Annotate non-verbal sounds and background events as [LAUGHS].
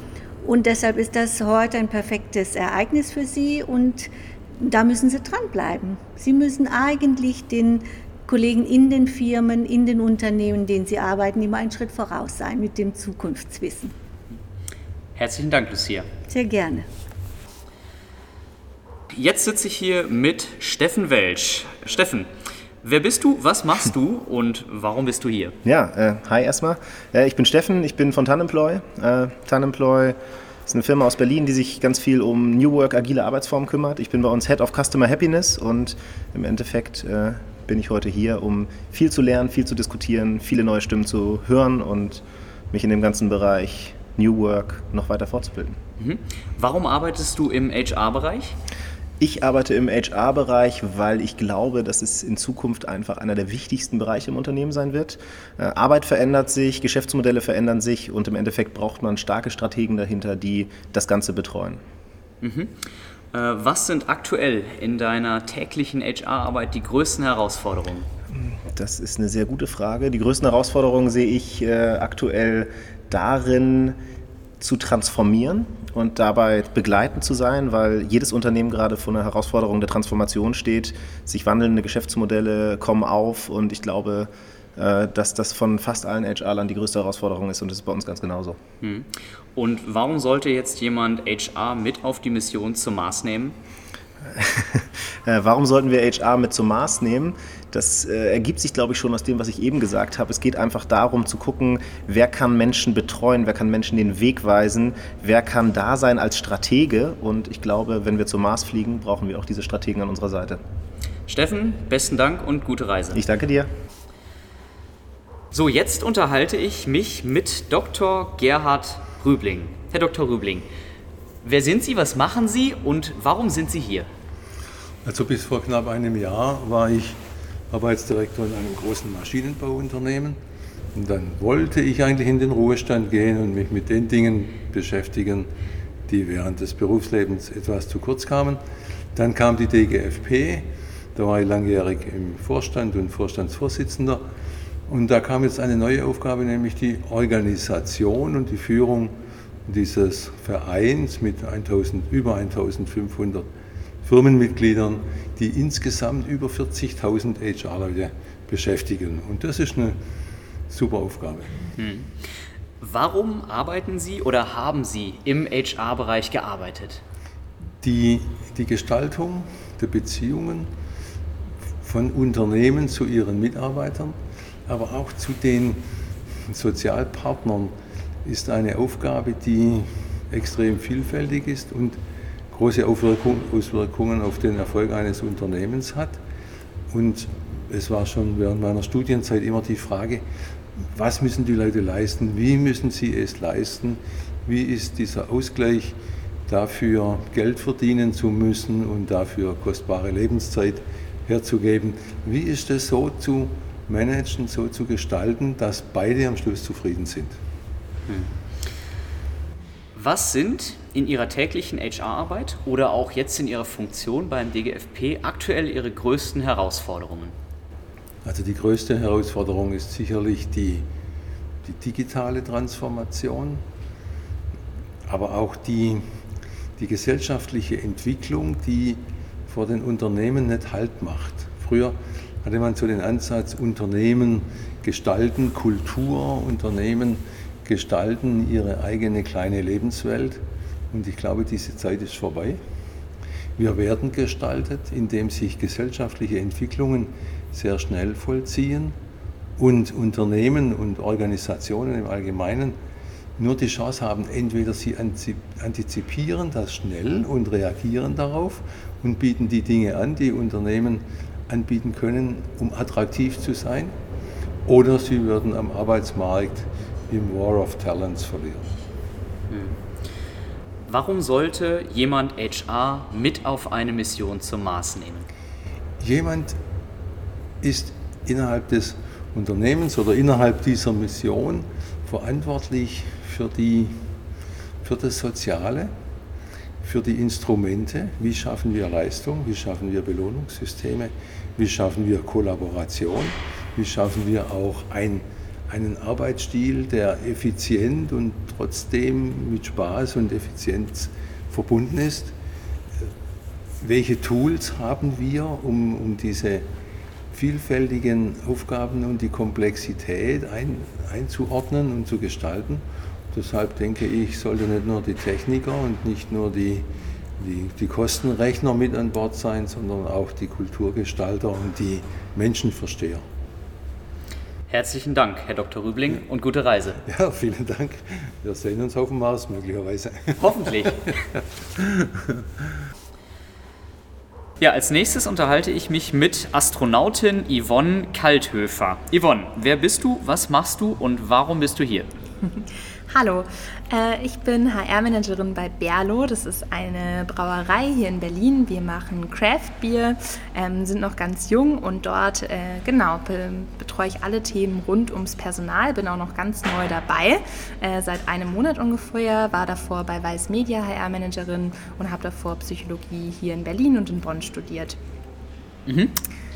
Und deshalb ist das heute ein perfektes Ereignis für sie und da müssen sie dranbleiben. Sie müssen eigentlich den Kollegen in den Firmen, in den Unternehmen, in denen sie arbeiten, immer einen Schritt voraus sein mit dem Zukunftswissen. Herzlichen Dank, Lucia. Sehr gerne. Jetzt sitze ich hier mit Steffen Welsch. Steffen, wer bist du, was machst du [LAUGHS] und warum bist du hier? Ja, äh, hi erstmal. Äh, ich bin Steffen, ich bin von Tanemploy. Äh, Tanemploy ist eine Firma aus Berlin, die sich ganz viel um New Work, agile Arbeitsformen kümmert. Ich bin bei uns Head of Customer Happiness und im Endeffekt äh, bin ich heute hier, um viel zu lernen, viel zu diskutieren, viele neue Stimmen zu hören und mich in dem ganzen Bereich New Work noch weiter fortzubilden. Mhm. Warum arbeitest du im HR-Bereich? Ich arbeite im HR-Bereich, weil ich glaube, dass es in Zukunft einfach einer der wichtigsten Bereiche im Unternehmen sein wird. Äh, Arbeit verändert sich, Geschäftsmodelle verändern sich und im Endeffekt braucht man starke Strategen dahinter, die das Ganze betreuen. Mhm. Äh, was sind aktuell in deiner täglichen HR-Arbeit die größten Herausforderungen? Das ist eine sehr gute Frage. Die größten Herausforderungen sehe ich äh, aktuell darin, zu transformieren und dabei begleitend zu sein, weil jedes Unternehmen gerade vor einer Herausforderung der Transformation steht. Sich wandelnde Geschäftsmodelle kommen auf und ich glaube, äh, dass das von fast allen HR-Lern die größte Herausforderung ist und das ist bei uns ganz genauso. Hm. Und warum sollte jetzt jemand HR mit auf die Mission zum Mars nehmen? [LAUGHS] Äh, warum sollten wir HR mit zum Mars nehmen? Das äh, ergibt sich, glaube ich, schon aus dem, was ich eben gesagt habe. Es geht einfach darum zu gucken, wer kann Menschen betreuen, wer kann Menschen den Weg weisen, wer kann da sein als Stratege. Und ich glaube, wenn wir zum Mars fliegen, brauchen wir auch diese Strategen an unserer Seite. Steffen, besten Dank und gute Reise. Ich danke dir. So, jetzt unterhalte ich mich mit Dr. Gerhard Rübling. Herr Dr. Rübling, wer sind Sie, was machen Sie und warum sind Sie hier? Also bis vor knapp einem Jahr war ich Arbeitsdirektor in einem großen Maschinenbauunternehmen. Und dann wollte ich eigentlich in den Ruhestand gehen und mich mit den Dingen beschäftigen, die während des Berufslebens etwas zu kurz kamen. Dann kam die DGFP, da war ich langjährig im Vorstand und Vorstandsvorsitzender. Und da kam jetzt eine neue Aufgabe, nämlich die Organisation und die Führung dieses Vereins mit 1000, über 1500 Firmenmitgliedern, die insgesamt über 40.000 HR-Leute beschäftigen. Und das ist eine super Aufgabe. Hm. Warum arbeiten Sie oder haben Sie im HR-Bereich gearbeitet? Die, die Gestaltung der Beziehungen von Unternehmen zu ihren Mitarbeitern, aber auch zu den Sozialpartnern ist eine Aufgabe, die extrem vielfältig ist und große Auswirkungen auf den Erfolg eines Unternehmens hat. Und es war schon während meiner Studienzeit immer die Frage, was müssen die Leute leisten, wie müssen sie es leisten, wie ist dieser Ausgleich dafür Geld verdienen zu müssen und dafür kostbare Lebenszeit herzugeben. Wie ist es so zu managen, so zu gestalten, dass beide am Schluss zufrieden sind? Was sind in Ihrer täglichen HR-Arbeit oder auch jetzt in Ihrer Funktion beim DGFP aktuell Ihre größten Herausforderungen? Also die größte Herausforderung ist sicherlich die, die digitale Transformation, aber auch die, die gesellschaftliche Entwicklung, die vor den Unternehmen nicht Halt macht. Früher hatte man so den Ansatz, Unternehmen gestalten, Kultur, Unternehmen gestalten ihre eigene kleine Lebenswelt. Und ich glaube, diese Zeit ist vorbei. Wir werden gestaltet, indem sich gesellschaftliche Entwicklungen sehr schnell vollziehen und Unternehmen und Organisationen im Allgemeinen nur die Chance haben, entweder sie antizipieren das schnell und reagieren darauf und bieten die Dinge an, die Unternehmen anbieten können, um attraktiv zu sein, oder sie würden am Arbeitsmarkt im War of Talents verlieren. Hm. Warum sollte jemand HR mit auf eine Mission zum Mars nehmen? Jemand ist innerhalb des Unternehmens oder innerhalb dieser Mission verantwortlich für, die, für das Soziale, für die Instrumente, wie schaffen wir Leistung, wie schaffen wir Belohnungssysteme, wie schaffen wir Kollaboration, wie schaffen wir auch ein, einen Arbeitsstil, der effizient und trotzdem mit Spaß und Effizienz verbunden ist. Welche Tools haben wir, um, um diese vielfältigen Aufgaben und die Komplexität ein, einzuordnen und zu gestalten. Deshalb denke ich, sollte nicht nur die Techniker und nicht nur die, die, die Kostenrechner mit an Bord sein, sondern auch die Kulturgestalter und die Menschenversteher. Herzlichen Dank, Herr Dr. Rübling, und gute Reise. Ja, vielen Dank. Wir sehen uns auf dem Mars möglicherweise. Hoffentlich. [LAUGHS] Ja, als nächstes unterhalte ich mich mit Astronautin Yvonne Kalthöfer. Yvonne, wer bist du, was machst du und warum bist du hier? [LAUGHS] Hallo, äh, ich bin HR-Managerin bei Berlo. Das ist eine Brauerei hier in Berlin. Wir machen Craft Beer, ähm, sind noch ganz jung und dort äh, genau betreue ich alle Themen rund ums Personal. Bin auch noch ganz neu dabei, äh, seit einem Monat ungefähr. War davor bei Weiß Media HR-Managerin und habe davor Psychologie hier in Berlin und in Bonn studiert. Mhm.